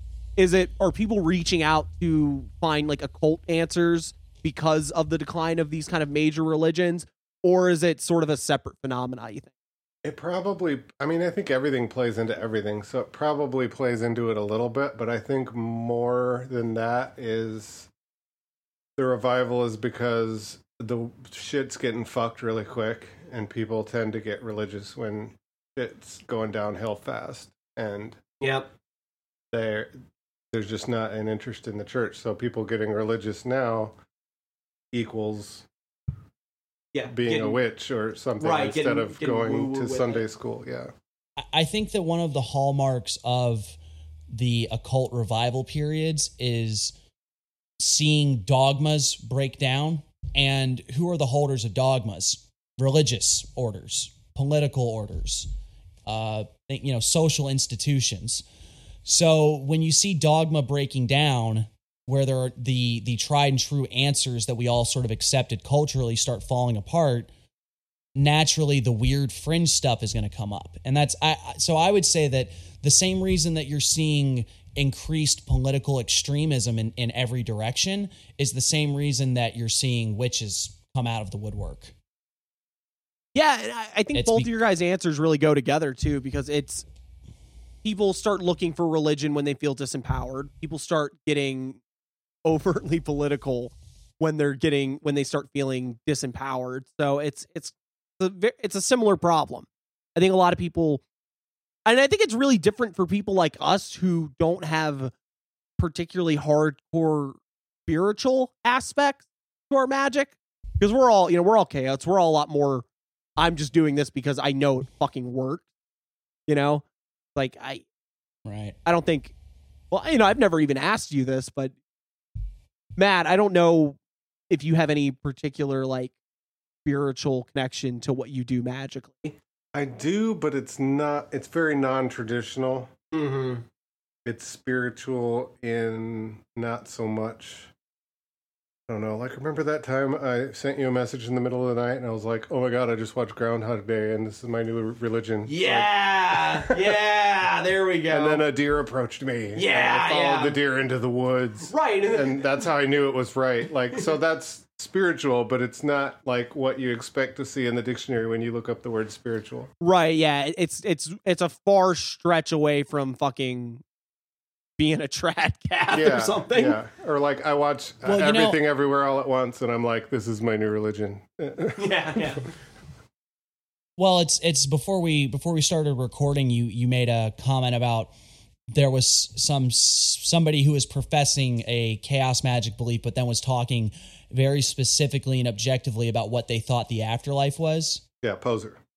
is it are people reaching out to find like occult answers because of the decline of these kind of major religions, or is it sort of a separate phenomena? You think? It probably, I mean, I think everything plays into everything. So it probably plays into it a little bit, but I think more than that is the revival is because the shit's getting fucked really quick and people tend to get religious when it's going downhill fast. And Yep. there, there's just not an interest in the church. So people getting religious now equals Yeah. being a witch or something Right, instead getting- of getting going to Sunday it. school. Yeah. I- I think that one of the hallmarks of the occult revival periods is seeing dogmas break down. And who are the holders of dogmas? Religious orders, political orders, uh, you know, social institutions. So when you see dogma breaking down, where there are the the tried and true answers that we all sort of accepted culturally start falling apart, naturally the weird fringe stuff is going to come up and that's i so i would say that the same reason that you're seeing increased political extremism in, in every direction is the same reason that you're seeing witches come out of the woodwork Yeah, and I, think It's both be- of your guys' answers really go together too, because it's people start looking for religion when they feel disempowered. People start getting overtly political when they're getting when they start feeling disempowered. So it's it's a, it's a similar problem. I think a lot of people, and I think it's really different for people like us who don't have particularly hardcore spiritual aspects to our magic because we're all you know we're all chaos. We're all a lot more. I'm just doing this because I know it fucking worked. You know, like I right I don't think. Well, you know, I've never even asked you this, but Matt, I don't know if you have any particular like spiritual connection to what you do magically. I do, but it's not. It's very non-traditional. Mm-hmm. It's spiritual in not so much. I don't know. Like, remember that time I sent you a message in the middle of the night, and I was like, "Oh my god, I just watched Groundhog Day, and this is my new religion." Yeah, yeah. There we go. and then a deer approached me. Yeah, I followed yeah. the deer into the woods. right. And that's how I knew it was right. Like, so that's spiritual, but it's not like what you expect to see in the dictionary when you look up the word spiritual. right. Yeah. It's it's it's a far stretch away from fucking being a trad cat Yeah, or something. Yeah, or like I watch uh, Well, you know- everything everywhere all at once, and I'm like, this is my new religion. yeah. yeah. Well, it's it's before we before we started recording, you you made a comment about there was some somebody who was professing a chaos magic belief, but then was talking very specifically and objectively about what they thought the afterlife was. yeah, poser.